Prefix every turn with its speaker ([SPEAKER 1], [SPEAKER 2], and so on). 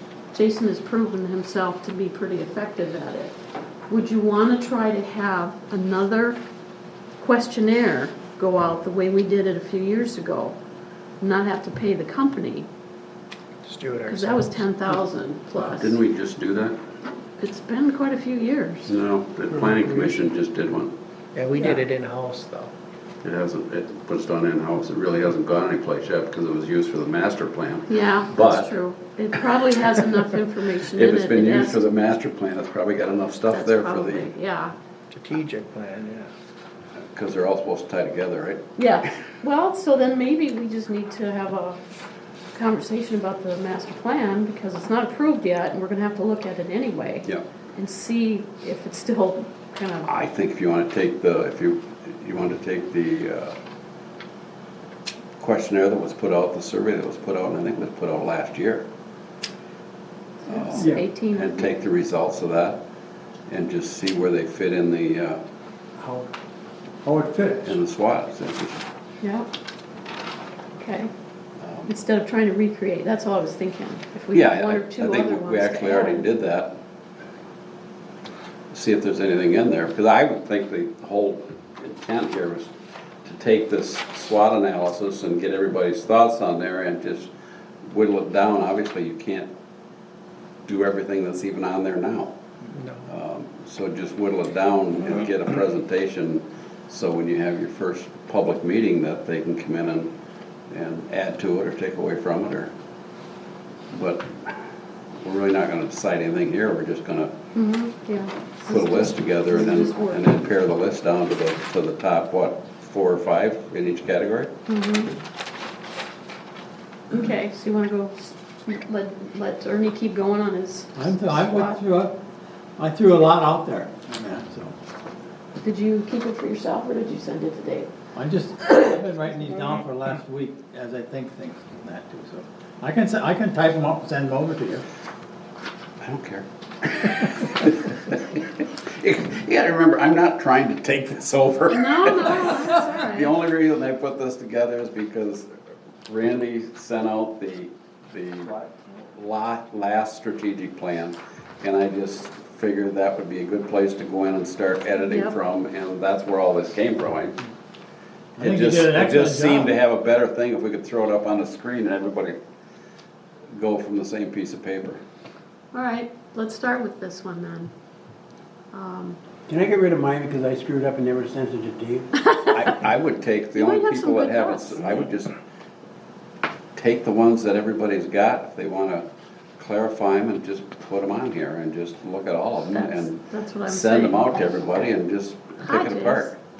[SPEAKER 1] Jason has proven himself to be pretty effective at it. Would you want to try to have another questionnaire go out the way we did it a few years ago? Not have to pay the company,
[SPEAKER 2] Just do it
[SPEAKER 1] because that was ten
[SPEAKER 2] ourselves.
[SPEAKER 1] thousand plus.
[SPEAKER 3] Didn't we just do that?
[SPEAKER 1] It's been quite a few years.
[SPEAKER 3] No, the planning commission just did one.
[SPEAKER 2] Yeah, we did
[SPEAKER 1] Yeah.
[SPEAKER 2] it in-house though.
[SPEAKER 3] It hasn't, it was done in-house, it really hasn't gone anyplace yet because it was used for the master plan.
[SPEAKER 1] Yeah, that's
[SPEAKER 3] But-
[SPEAKER 1] true. It probably has enough information in it.
[SPEAKER 3] If it's been
[SPEAKER 1] It
[SPEAKER 3] used
[SPEAKER 1] has-
[SPEAKER 3] for the master plan, it's probably got enough stuff
[SPEAKER 1] that's
[SPEAKER 3] there for the,
[SPEAKER 1] probably- Yeah.
[SPEAKER 2] Strategic plan,
[SPEAKER 3] because they're all supposed to tie together, right?
[SPEAKER 1] Yeah, well, so then maybe we just need to have a conversation about the master plan, because it's not approved yet, and we're gonna have to look at it anyway.
[SPEAKER 3] Yeah.
[SPEAKER 1] And see if it's still kind of,
[SPEAKER 3] I think if you want to take the, if you, you want to take the uh, questionnaire that was put out, the survey that was put out, and I think it was put out last year, Oh,
[SPEAKER 1] it's
[SPEAKER 4] Yeah.
[SPEAKER 1] eighteen.
[SPEAKER 3] and take the results of that and just see where they fit in the, uh,
[SPEAKER 2] yeah. How,
[SPEAKER 4] how it fits.
[SPEAKER 3] in the SWOT.
[SPEAKER 1] Yep.
[SPEAKER 3] Um,
[SPEAKER 1] Okay, instead of trying to recreate, that's all I was thinking, if we
[SPEAKER 3] Yeah,
[SPEAKER 1] had one
[SPEAKER 3] I-
[SPEAKER 1] or two
[SPEAKER 3] I
[SPEAKER 1] other ones
[SPEAKER 3] think we
[SPEAKER 1] to
[SPEAKER 3] actually already
[SPEAKER 1] add.
[SPEAKER 3] did that. See if there's anything in there, because I would think the whole intent here was to take this SWOT analysis and get everybody's thoughts on there and just whittle it down. Obviously, you can't do everything that's even on there now.
[SPEAKER 2] no.
[SPEAKER 3] Um, So just whittle it down and get a presentation, so when you have your first public meeting, that they can come in and, and add to it or take away from it, or, but we're really not gonna decide anything here, we're just gonna
[SPEAKER 1] Mhm, yeah.
[SPEAKER 3] put a list together and then, and then pare the list down to the, to the top, what, four or five in each category?
[SPEAKER 1] Okay, so you wanna go, s- let, let Ernie keep going on his,
[SPEAKER 4] I'm, I went through, a- I threw a lot out there, on that, so.
[SPEAKER 1] did you keep it for yourself, or did you send it to Dave?
[SPEAKER 4] I just, I've been writing these down for the last week as I think things and that too, so. I can, se- I can type them up and send them over to you.
[SPEAKER 3] I don't care. You gotta remember, I'm not trying to take this over.
[SPEAKER 1] No, no, that's all right.
[SPEAKER 3] The only reason I put this together is because Randy sent out the, the la last strategic plan. And I just figured that would be a good place to go in and start editing
[SPEAKER 1] Yep.
[SPEAKER 3] from, and that's where all this came from. I-
[SPEAKER 4] I
[SPEAKER 3] It
[SPEAKER 4] think you
[SPEAKER 3] just,
[SPEAKER 4] did an
[SPEAKER 3] it just
[SPEAKER 4] excellent
[SPEAKER 3] seemed to
[SPEAKER 4] job.
[SPEAKER 3] have a better thing if we could throw it up on the screen and everybody go from the same piece of paper.
[SPEAKER 1] All right, let's start with this one then. Um,
[SPEAKER 5] Can I get rid of mine because I screwed up and never sent it to Dave?
[SPEAKER 3] I, I would take the
[SPEAKER 1] You might
[SPEAKER 3] only
[SPEAKER 1] have some
[SPEAKER 3] people that
[SPEAKER 1] good
[SPEAKER 3] haven't,
[SPEAKER 1] thoughts.
[SPEAKER 3] s- I would just take the ones that everybody's got, if they wanna clarify them and just put them on here and just look at all of them
[SPEAKER 1] That's-
[SPEAKER 3] and
[SPEAKER 1] that's what I'm
[SPEAKER 3] send them
[SPEAKER 1] saying.
[SPEAKER 3] out to everybody and just pick
[SPEAKER 1] Hodges,
[SPEAKER 3] it apart.